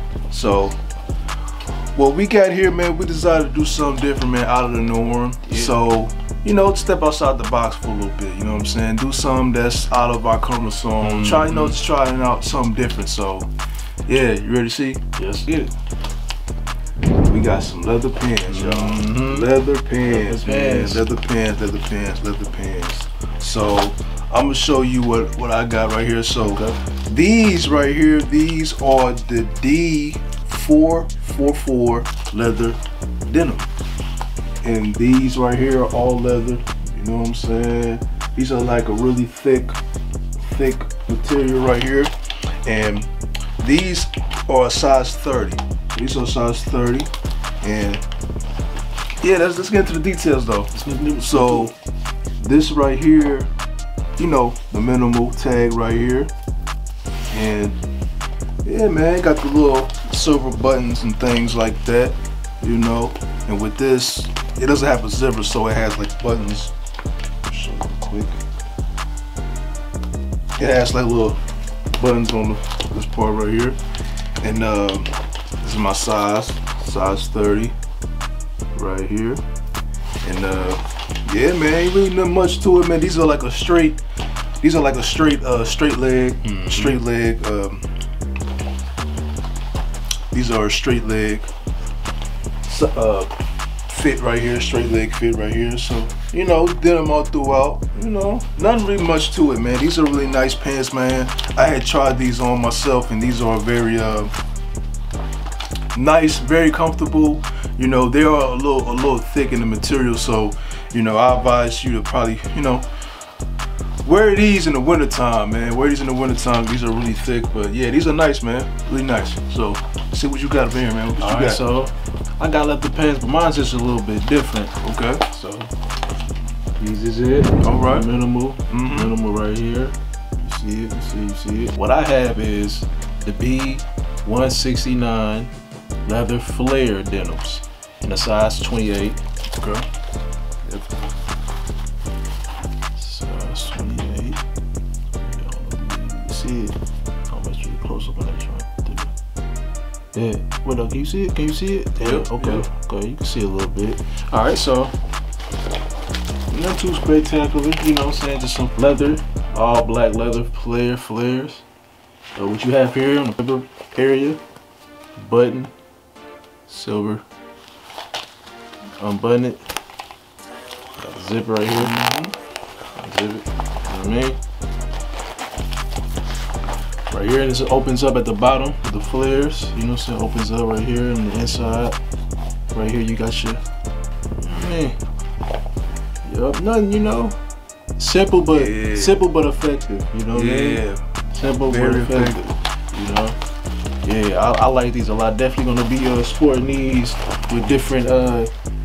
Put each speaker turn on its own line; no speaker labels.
So what we got here, man, we decided to do something different, man, out of the norm. Yeah. So, you know, step outside the box for a little bit, you know what I'm saying? Do something that's out of our comfort zone. Mm -hmm. Try, you know, just trying out something different. So, yeah, you ready to see?
Yes, get it.
We got some leather pants, y'all. Mm -hmm. Leather pants, leather man. Pants. Leather pants, leather pants, leather pants. So, I'm gonna show you what, what I got right here. So, okay. these right here, these are the D 444 leather denim. And these right here are all leather, you know what I'm saying? These are like a really thick, thick material right here. And these are a size 30. These are size 30. And yeah, let's, let's get into the details though. So this right here, you know, the minimal tag right here. And yeah, man, got the little silver buttons and things like that, you know. And with this, it doesn't have a zipper, so it has like buttons. Show you quick. It has like little buttons on the, this part right here. And uh, this is my size, size 30, right here. And uh, yeah, man, ain't really nothing much to it, man. These are like a straight, these are like a straight, uh, straight leg, mm -hmm. straight leg. Um, these are straight leg uh, fit right here, straight leg fit right here. So, you know, did them all throughout. You know, nothing really much to it, man. These are really nice pants, man. I had tried these on myself and these are very uh, nice, very comfortable. You know, they are a little a little thick in the material, so you know, I advise you to probably, you know, Wear these in the wintertime, man. Wear these in the wintertime. These are really thick, but yeah, these are nice, man. Really nice. So, see what you got up here, man. What
All
you
right,
got?
so I got leather pants, but mine's just a little bit different.
Okay.
So, these is it.
All right.
Minimal. Mm -hmm. Minimal right here. You see it, you see, you see it. What I have is the B169 leather flare denims in a size 28.
Okay.
see You close up on that joint? Yeah. Wait, up? Can you see it? Can you see it?
Yeah.
Okay.
Yep.
Okay. You can see a little bit. All right. So not too spectacular. You know, what I'm saying just some leather, all black leather flare flares. So what you have here in the area, button, silver, unbutton it, got a zip right here, mm -hmm. zip it. You know what I mean? Right here, this opens up at the bottom with the flares. You know what I'm saying? Opens up right here on the inside. Right here, you got your, man. Yup, nothing, you know. Simple but yeah. simple but effective. You know yeah. I mean? Simple Very but effective. effective. You know. Yeah, I, I, like these a lot. Definitely gonna be uh, sporting these with different uh